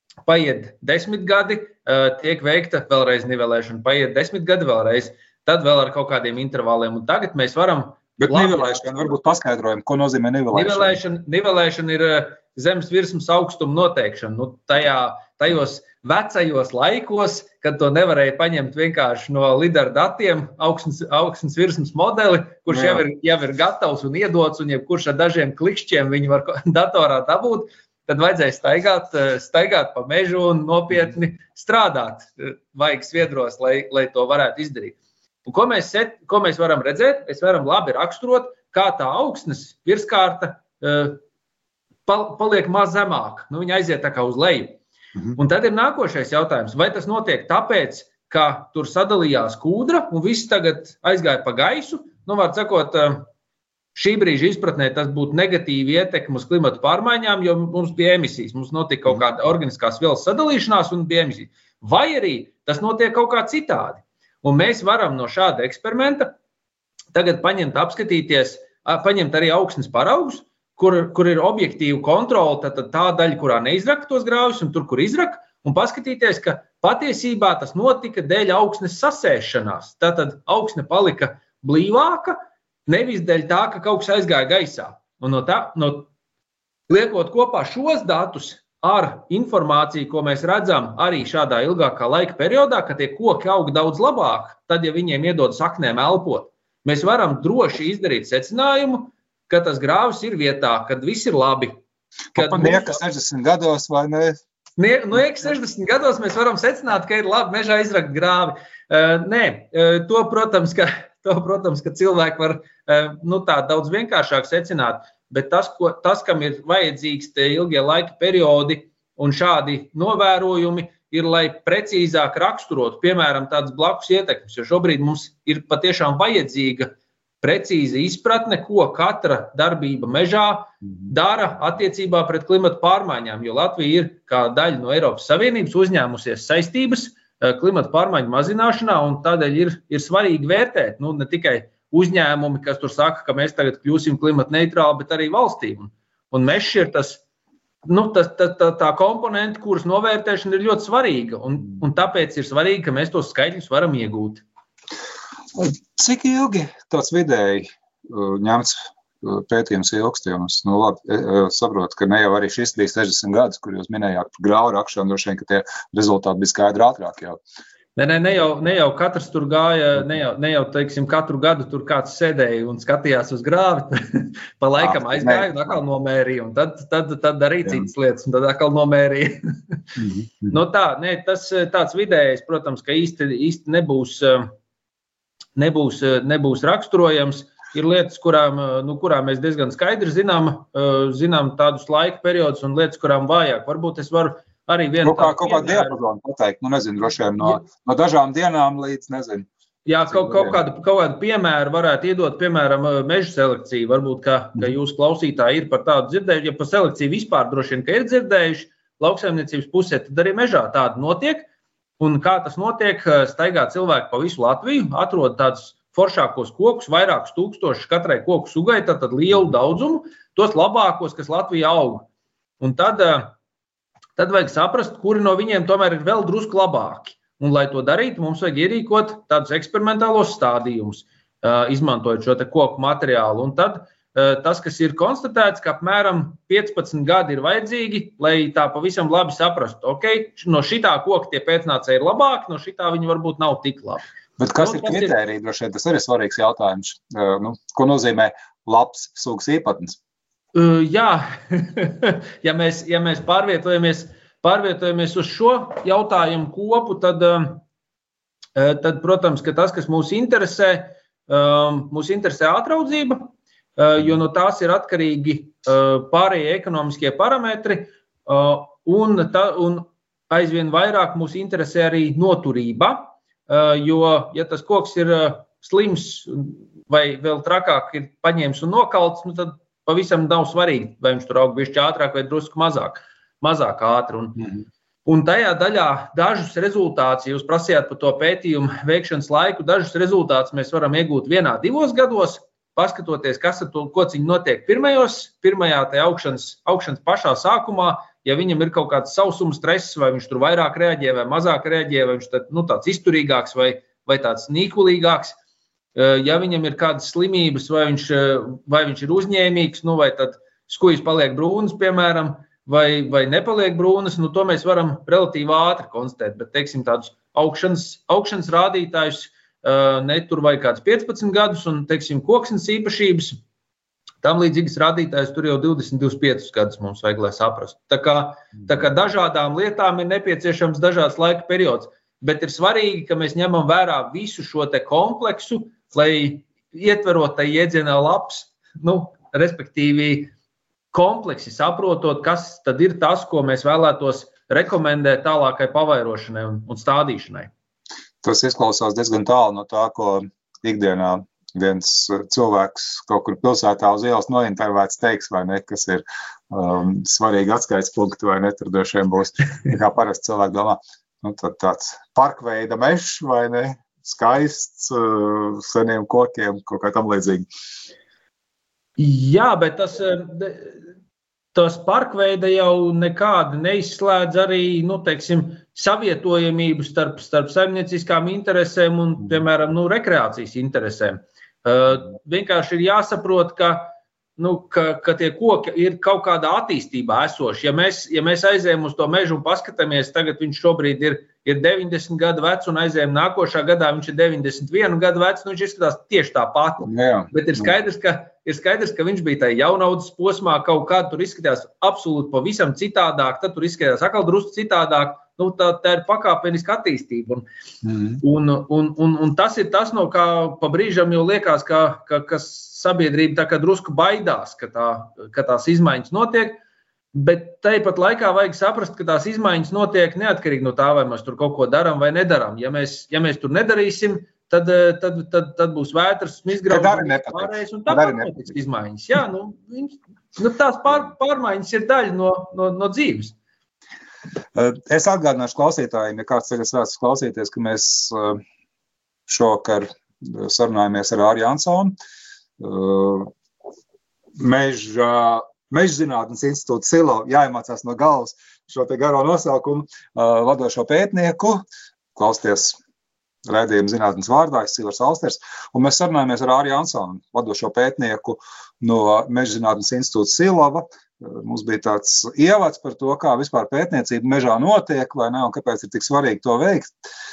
Paiet desmit gadi, uh, tiek veikta vēlreiz nivelēšana, paiet desmit gadi vēlreiz, tad vēl ar kaut kādiem intervāliem. Un tagad mēs varam. Bet nivelēšana varbūt paskaidrojam, ko nozīmē nivelēšana. Nivelēšana, nivelēšana ir uh, zemes virsmas augstuma noteikšana. Nu, tajā, tajos vecajos laikos, kad to nevarēja paņemt vienkārši no lidera datiem, augstnes, augstnes virsmas modeli, kurš jau ir, jau ir gatavs un iedots, un jebkurš ar dažiem klikšķiem viņu var datorā dabūt. Tad vajadzēja staigāt, staigāt pa mežu un nopietni strādāt, vajag sviedros, lai, lai to varētu izdarīt. Un ko, mēs, set, ko mēs varam redzēt? Mēs varam labi raksturot, kā tā augstnes virskārta uh, paliek maz zemāka. Nu, viņa aiziet tā kā uz leju. Mhm. Un tad ir nākošais jautājums, vai tas notiek tāpēc, ka tur sadalījās kūdra un viss tagad aizgāja pa gaisu. Nu, var sakot, eh, šī brīža izpratnē tas būtu negatīvi ietekmi uz klimatu pārmaiņām, jo mums bija emisijas, mums notika kaut kāda organiskās vielas sadalīšanās un bija emisijas. Vai arī tas notiek kaut kā citādi. Un mēs varam no šāda eksperimenta tagad paņemt, apskatīties, paņemt arī augsnes paraugus kur, kur ir objektīva kontrole, tad tā daļa, kurā neizraka tos grāvjus, un tur, kur izraka, un paskatīties, ka patiesībā tas notika dēļ augsnes sasēšanās. Tātad augsne palika blīvāka, nevis dēļ tā, ka kaut kas aizgāja gaisā. Un no tā, no, liekot kopā šos datus ar informāciju, ko mēs redzam arī šādā ilgākā laika periodā, ka tie koki aug daudz labāk, tad, ja viņiem iedod saknēm elpot, mēs varam droši izdarīt secinājumu, ka tas grāvs ir vietā, kad viss ir labi. Kad nu, nieka 60 gados vai ne? Nu, ja 60 gados mēs varam secināt, ka ir labi mežā izrakt grāvi. Uh, nē, to, protams, ka, to, protams, ka cilvēki var nu, tā daudz vienkāršāk secināt, bet tas, ko, tas, kam ir vajadzīgs tie ilgie laika periodi un šādi novērojumi, ir, lai precīzāk raksturotu, piemēram, tādas blakus ietekmes, jo šobrīd mums ir patiešām vajadzīga precīza izpratne, ko katra darbība mežā mhm. dara attiecībā pret klimatu pārmaiņām. Jo Latvija ir kā daļa no Eiropas Savienības uzņēmusies saistības eh, klimatu pārmaiņu mazināšanā, un tādēļ ir, ir svarīgi vērtēt nu, ne tikai uzņēmumi, kas tur saka, ka mēs tagad kļūsim klimata neitrāli, bet arī valstīm. Un, un mežs ir tas. Nu, tas, tā, tā, tā komponente, kuras novērtēšana ir ļoti svarīga, un, un tāpēc ir svarīgi, ka mēs tos skaitļus varam iegūt. Cik ilgi tāds vidēji uh, ņemts pētījums ilgstījums. Nu, labi, saprotu, ka ne jau arī šis bija 60 gadus, kur jūs minējāt par graudu rakšanu, droši vien, ka tie rezultāti bija skaidri ātrāk jau. Ne, ne, ne, jau, ne jau katrs tur gāja, ne jau, ne jau teiksim, katru gadu tur kāds sēdēja un skatījās uz grāvi. pa laikam aizgāja un atkal nomērīja, un tad, tad, tad darīja citas lietas, un tad atkal nomērīja. Mhm, mhm. no tā, ne, tas tāds vidējais, protams, ka īsti, īsti nebūs, nebūs, nebūs raksturojams ir lietas, kurām, nu, kurām mēs diezgan skaidri zinām, zinām tādus laika periodus un lietas, kurām vājāk. Varbūt es varu arī vienu nu, kā, kaut kādu diapazonu pateikt, nu, nezinu, droši vien no, no dažām dienām līdz, nezinu. Jā, kaut, kaut, kādu, kaut kādu piemēru varētu iedot, piemēram, meža selekciju. Varbūt, ka, ka mhm. jūs klausītāji ir par tādu dzirdējuši, ja par selekciju vispār droši vien, ir dzirdējuši lauksaimniecības pusē, tad arī mežā tāda notiek. Un kā tas notiek, staigā cilvēki pa visu Latviju, atrod tādus foršākos kokus, vairākus tūkstošus katrai koku sugai, tad lielu daudzumu, tos labākos, kas Latvijā aug. Un tad, eh, tad vajag saprast, kuri no viņiem tomēr ir vēl drusku labāki. Un, lai to darītu, mums vajag ierīkot tādus eksperimentālos stādījumus, izmantojot šo koku materiālu. Un tad tas, kas ir konstatēts, ka apmēram 15 gadi ir vajadzīgi, lai tā pavisam labi saprastu, ok, no šitā koka tie pēcnācēji ir labāki, no šitā viņi varbūt nav tik labi. Bet kas nu, ir kritērija? Vien tas arī ir svarīgs jautājums. Nu, ko nozīmē labs sugas īpatnis? Uh, jā, ja, mēs, ja mēs pārvietojamies, pārvietojamies uz šo jautājumu kopu, tad, uh, tad protams, ka tas, kas mūs interesē, um, mūs interesē atraudzība, jo no tās ir atkarīgi pārējie ekonomiskie parametri, un, ta, un aizvien vairāk mūs interesē arī noturība. Jo, ja tas koks ir slims vai vēl trakāk ir paņēmis un nokalts, nu tad pavisam nav svarīgi, vai viņš tur aug bišķi ātrāk vai drusku mazāk, mazāk ātri. Un, mm -hmm. Un tajā daļā dažus rezultātus, ja jūs prasījāt par to pētījumu veikšanas laiku, dažus rezultātus mēs varam iegūt vienā, divos gados, paskatoties, kas ar to kociņu notiek pirmajos, pirmajā augšanas, augšanas pašā sākumā, ja viņam ir kaut kāds sausuma stress, vai viņš tur vairāk reaģē, vai mazāk reaģē, vai viņš tad, nu, tāds izturīgāks vai, vai tāds nīkulīgāks. Eh, ja viņam ir kādas slimības, vai viņš, eh, vai viņš ir uzņēmīgs, nu, vai tad skujas paliek brūnas, piemēram, vai, vai nepaliek brūnas, nu, to mēs varam relatīvi ātri konstatēt. Bet, teiksim, tādus augšanas, augšanas rādītājus uh, netur vai kāds 15 gadus, un, teiksim, koksnes īpašības Tam līdzīgas rādītājas tur jau 20, 25 gadus mums vajag, lai saprastu. Tā kā, tā kā dažādām lietām ir nepieciešams dažāds laika periods, bet ir svarīgi, ka mēs ņemam vērā visu šo kompleksu, lai ietverot tai jēdzienā labs, nu, respektīvi kompleksi saprotot, kas tad ir tas, ko mēs vēlētos rekomendēt tālākai pavairošanai un, un stādīšanai. Tas izklausās diezgan tālu no tā, ko ikdienā viens cilvēks kaut kur pilsētā uz ielas nointervēts teiks, vai ne, kas ir um, svarīgi atskaites punkti, vai ne, tur droši vien būs, kā parasti cilvēki domā, nu, tad tāds parkveida mežs, vai ne, skaists, uh, seniem kokiem, kaut kā tam līdzīgi. Jā, bet tas, uh, tas parkveida jau nekādi neizslēdz arī, nu, teiksim, savietojamību starp, starp saimnieciskām interesēm un, piemēram, nu, rekreācijas interesēm. Uh, vienkārši ir jāsaprot, ka, nu, ka, ka tie koki ir kaut kādā attīstībā esoši. Ja mēs, ja mēs aizējām uz to mežu un paskatāmies, tagad viņš šobrīd ir, ir 90 gadu vecs, un aizējām nākošā gadā viņš ir 91 gadu vecs, nu viņš izskatās tieši tāpat. Bet ir skaidrs, ka, ir skaidrs, ka viņš bija tajā jaunaudas posmā, kaut kā tur izskatījās absolūti pavisam citādāk, tad tur izskatījās atkal drusku citādāk nu, tā, tā ir pakāpeniska attīstība. Un, mm. un, un, un, un tas ir tas, no kā pa brīžam jau liekas, ka, ka, ka sabiedrība drusku baidās, ka, tā, ka tās izmaiņas notiek. Bet tāpat laikā vajag saprast, ka tās izmaiņas notiek neatkarīgi no tā, vai mēs tur kaut ko darām vai nedarām. Ja mēs, ja mēs tur nedarīsim, tad, tad, tad, tad būs vētras, izgraužas, pārējais, un tāpat notiks izmaiņas. Jā, nu, viņš, nu, tās pār, pārmaiņas ir daļa no, no, no dzīves. Eh, es atgādināšu klausītājiem, ja kāds ceļas vēstas klausīties, ka mēs eh, šovakar eh, sarunājamies ar Āriju Ansonu. Meža, Meža zinātnes institūta Silo jāiemācās no galvas šo garo nosaukumu vadošo pētnieku. Klausieties raidījuma zinātnes vārdā, es Silvers Alsters, un mēs sarunājamies ar Āriju Ansonu, vadošo pētnieku no Meža zinātnes institūta Silava. Mums bija tāds ievads par to, kā vispār pētniecība mežā notiek, vai ne, un kāpēc ir tik svarīgi to veikt.